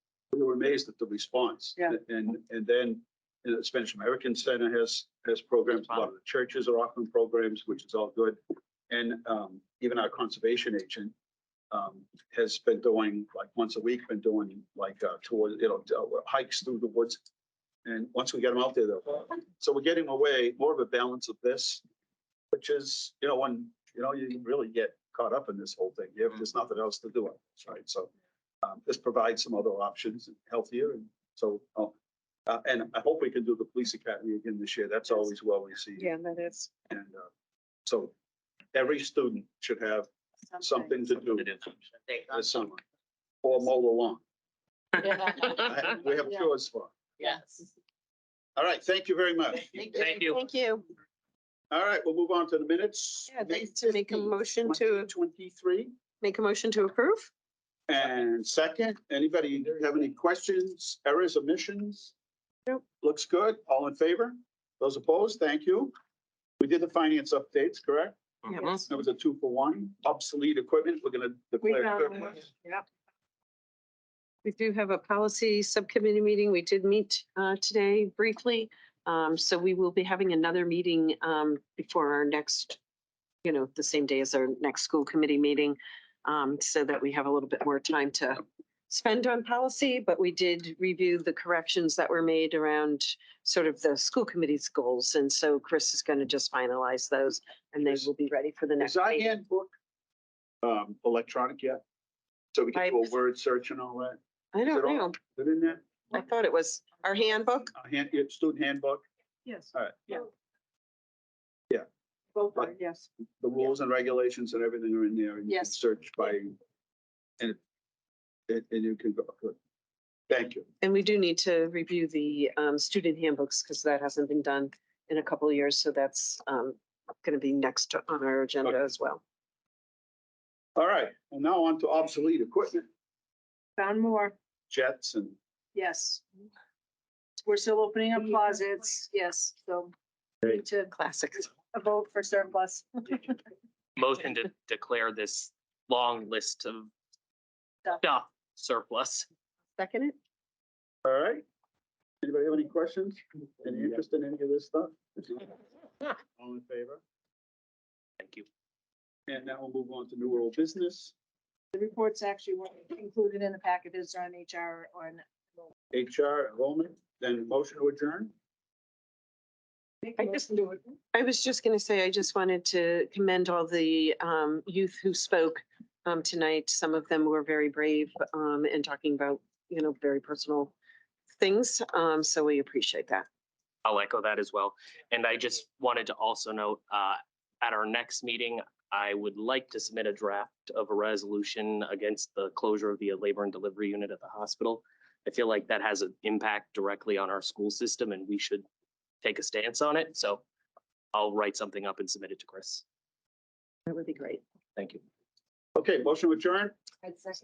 We were amazed at the response. Yeah. And, and then you know, the Spanish American Center has, has programs. A lot of the churches are offering programs, which is all good. And um, even our conservation agent um, has been doing, like, once a week, been doing like uh, tours, you know, uh, hikes through the woods. And once we get them out there, though, so we're getting away more of a balance of this, which is, you know, when, you know, you really get caught up in this whole thing. You have, there's nothing else to do, right? So um, this provides some other options, healthier, and so, oh, uh, and I hope we can do the police academy again this year. That's always well received. Yeah, that is. And uh, so every student should have something to do this summer or mow the lawn. I- We have Yeah. chores for. Yes. it. All right, thank you very much. Thank you. Thank you. All right, we'll move on to the minutes. Yeah, I'd May like to make a 15th, motion to, 2023. make a motion to approve? And second, anybody have any questions, errors, omissions? Looks good. All in favor? Those opposed? Thank you. We did the finance updates, correct? Uh-huh. Yes. That was a two for one. Obsolete equipment, we're gonna declare. found surplus. um, We do have a policy subcommittee meeting. We did meet uh, today briefly. Um, So we will be having another meeting um, before our next, you know, the same day as our next school committee meeting. um, So that we have a little bit more time to spend on policy, but we did review the corrections that were made around sort of the school committee's goals. And so Chris is going to just finalize those and they will be ready for the Is next our meeting. handbook um, electronic yet? So we I- can do a word search and all that? I it don't all- know. Is it in there? I thought it was our handbook. Our Hand, your student handbook, Yes. all right, Both are, yes. the rules and regulations and everything are in there. and you can Yes. Search by, and, and and you can go, good. Thank you. And we do need to review the um, student handbooks because that hasn't been done in a couple of years. So that's going to be next on our agenda Okay. as well. All right, and now on to obsolete equipment, Found more, jets and yes. We're still opening up closets, yes, so we need to Classics. a vote for surplus. Motion to declare this long list of Stuff. stuff surplus. Second it? All right. Anybody have any questions? Any interest in any of this stuff? All in favor? Thank you. And now we'll move on to new world business, The reports actually weren't included in the packages on HR or on. HR enrollment, then motion to adjourn. I just I was just going to say, I just wanted to commend all the um, youth who spoke um, tonight. Some of them were very brave um, in talking about, you know, very personal things. Um, So we appreciate that. I'll echo that as well. And I just wanted to also note, uh, at our next meeting, I would like to submit a draft of a resolution against the closure of the labor and delivery unit at the hospital. I feel like that has an impact directly on our school system and we should take a stance on it. So I'll write something up and submit it to Chris. That would be great. Thank you. Okay, motion to adjourn,